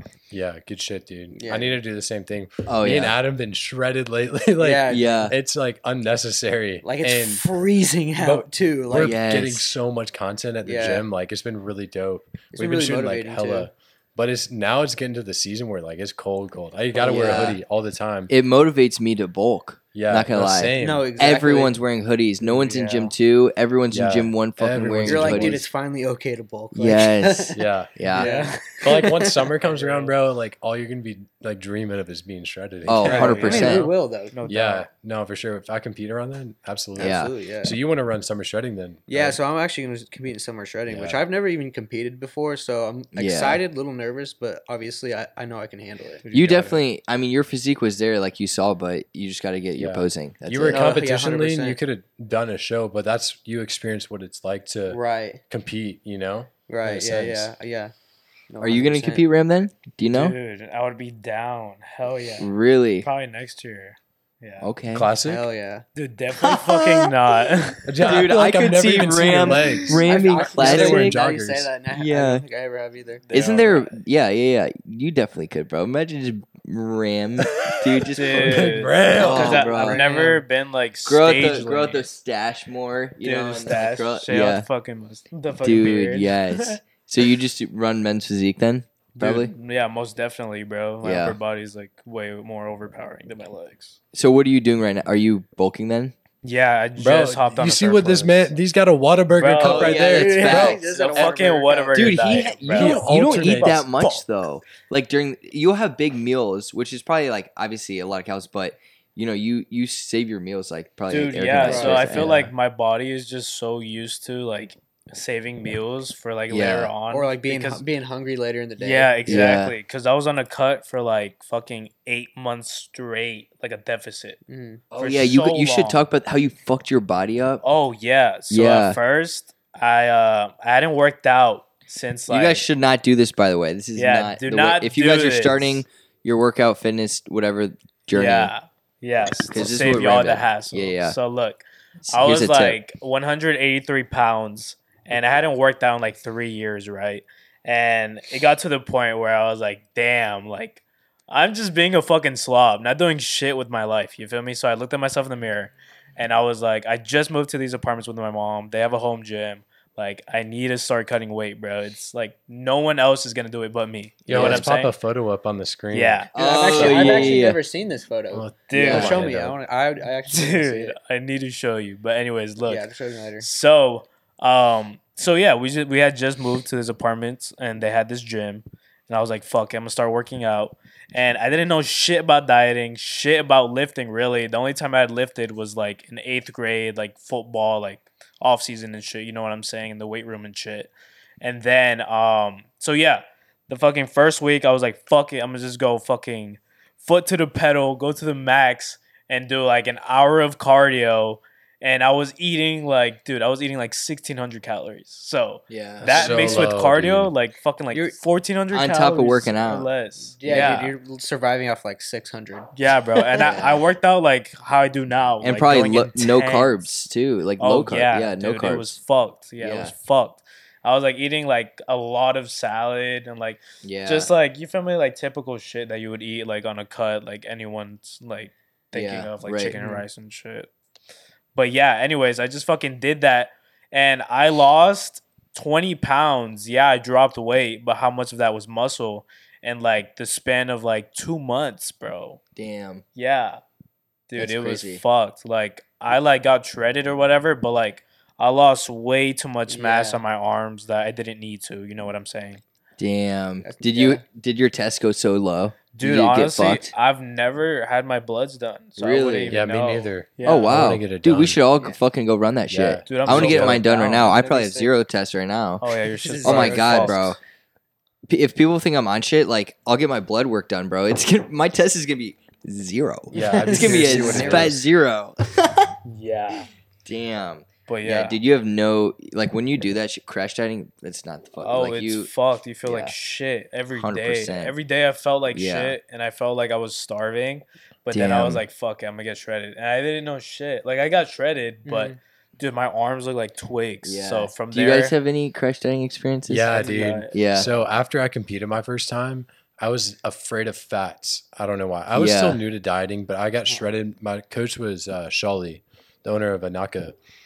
yeah, good shit, dude. Yeah. I need to do the same thing. oh Me yeah, and Adam been shredded lately. like yeah, yeah. it's like unnecessary. like it's and freezing out too. we're Like Yes. getting so much content at the Yeah. gym. Like it's been really dope. it's We've been, been really shooting like motivating hella. too. But it's now it's getting to the season where like it's cold, cold. I gotta wear a Yeah. hoodie all the time. it motivates me to bulk. yeah, not gonna no, lie. same. No, exactly. Everyone's wearing hoodies. No one's in Yeah. gym two. Everyone's Yeah. in gym one fucking Everyone's wearing in You're like, hoodies. dude, it's finally okay to bulk. Like, Yes. yeah, yeah. yeah. but like once summer comes around, bro, like all you're gonna be like dreaming of is being shredded. Oh, 100 again. I mean, we percent. will though. No Yeah, doubt. no, for sure. If I compete around then, absolutely. Yeah. Absolutely. Yeah. So you want to run summer shredding then? Yeah, right? so I'm actually going to compete in summer shredding, which Yeah. I've never even competed before. So I'm Yeah. excited, a little nervous, but obviously I, I know I can handle it. You got it. definitely. I mean, your physique was there, like you saw, but you just got to get your Yeah. posing. That's you were it. Oh, a No, yeah, competition lean. 100%. You could have done a show, but that's you experienced what it's like to Right. compete. You know? Right. Makes Yeah, yeah. sense. Yeah. No, Are you gonna 100%. compete, Ram? Then do you know? Dude, I would be down. Hell yeah. Really? Oh. Probably next year. Yeah. Okay. Classic. Hell yeah. Dude, definitely fucking not. Yeah, Dude, feel I I've could never see even seen your Ram- legs. Ram being I- I- They were classic. in jo- now you say joggers. that, and I- I Yeah. don't think I ever have either. They Isn't are there? not. Yeah, yeah, yeah. You definitely could, bro. Imagine just Ram, dude. Just Dude. Ram. Oh, Because I- bro. I've never been like grow out stage the grow out lean. the stash more. You Dude, know, the and, like, stash, grow- shave out yeah. the fucking, mus- the fucking dude beard. yes so you just run men's physique then probably. Dude, yeah, most definitely, bro. My Yeah. upper body's like way more overpowering than my legs. So what are you doing right now? Are you bulking then? Yeah, I Bro, just hopped on. you the see third what this floor. man? He's got a Whataburger Bro, cup right yeah, there. it's Bro, facts. The fucking whatever, Dude, he diet, you bro. don't, you don't eat Alternate that as much fuck. though. Like during you'll have big meals, which is probably like obviously a lot of calories, but you know you you save your meals like probably. dude like, yeah every night. so i feel Yeah. like my body is just so used to like saving meals for like Yeah. later on or like being because- hu- being hungry later in the day. yeah exactly because i was on a cut for like fucking eight months straight like a deficit Mhm. Oh for yeah, you so you should long. talk about how you fucked your body up. oh yeah so Yeah. at first i uh i hadn't worked out since like you guys should not do this, by the way. This is Yeah, not. do the not way. If you do guys are this. starting your workout, fitness, whatever journey, yeah yes to this is save what y'all ran the bad. hassle Yeah, yeah. so look s- I here's was a tip. like 183 pounds, and I hadn't worked out in like three years, right? And it got to the point where I was like, damn, like I'm just being a fucking slob, not doing shit with my life. You feel me? So I looked at myself in the mirror, and I was like, I just moved to these apartments with my mom. They have a home gym. Like I need to start cutting weight, bro. It's like no one else is gonna do it but me. You Yo, know what let's I'm pop saying? a photo up on the screen. Yeah, Dude, I've Oh, actually, I've yeah, actually yeah. never seen this photo. Well, Oh, dude, Yeah, come show on, me. though. I, wanna, I, I actually wanna see dude, it. I need to show you. But anyways, look. yeah, show me later. So, um, so yeah, we just, we had just moved to this apartment and they had this gym, and I was like, "Fuck, it, I'm gonna start working out." And I didn't know shit about dieting, shit about lifting. Really, the only time I had lifted was like in eighth grade, like football, like off season and shit. You know what I'm saying? In the weight room and shit. And then, um, so yeah, the fucking first week, I was like, "Fuck it, I'm gonna just go fucking foot to the pedal, go to the max." And do like an hour of cardio, and I was eating like, dude, I was eating like sixteen hundred calories. So yeah, that so mixed with low, cardio, dude. like fucking like You're- fourteen hundred On top of working out. less. Yeah, Yeah, yeah, Dude, you're surviving off like 600. bro. And Yeah. I, I worked out like how I do now, and like, probably going lo- no intense. Oh, carbs too, like low carb. Yeah, no dude, carbs. It was fucked. Yeah, it Yeah. was fucked. I was like eating like a lot of salad and like yeah, just like you feel me, like typical shit that you would eat like on a cut, like anyone's like thinking Yeah, of like right. mm-hmm. chicken and Mhm. rice and shit. But yeah, anyways, I just fucking did that and I lost 20 pounds. Yeah, I dropped weight, but how much of that was muscle? And like the span of like two months, bro. damn. Yeah. Dude, That's it crazy. was fucked. Like I like got shredded or whatever, but like I lost way too much mass Yeah. on my arms that I didn't need to. You know what I'm saying? Damn. That's- Did you yeah. did your test go so low? Did Dude, you get honestly, fucked? I've never had my bloods done. So Really? I wouldn't even Yeah, me know. neither. Yeah. oh wow, wanna get it dude, we done. should all g- Yeah. fucking go run that Yeah. shut. Dude, I'm I want to so get mine bummed done right out. now. I That'd be probably have sick. zero tests right now. Oh yeah, your This shit's is Oh my fucked. god, bro. P- If people think I'm on shit, like I'll get my blood work done, bro. It's gonna, my test is gonna be zero. Yeah, I'd it's gonna be curious to a see what it fat is. zero. Yeah. Damn. But Yeah. yeah. dude, you have no like when you do that shit, crash dieting. It's not the fuck. Oh, like it's you. fucked. You feel yeah. like shit every day. 100%. Every day I felt like Yeah. shit and I felt like I was starving. But then I was Damn. like, fuck it, I'm gonna get shredded. And I didn't know shit. Like I got shredded, but dude, my arms look like twigs. Mm-hmm. Yeah. So from do you there guys have any crash dieting experiences? Yeah, I did dude. not- Yeah. So after I competed my first time, I was afraid of fats. I don't know why. I was Yeah. still new to dieting, but I got shredded. My coach was uh, Shali, the owner of Anaka,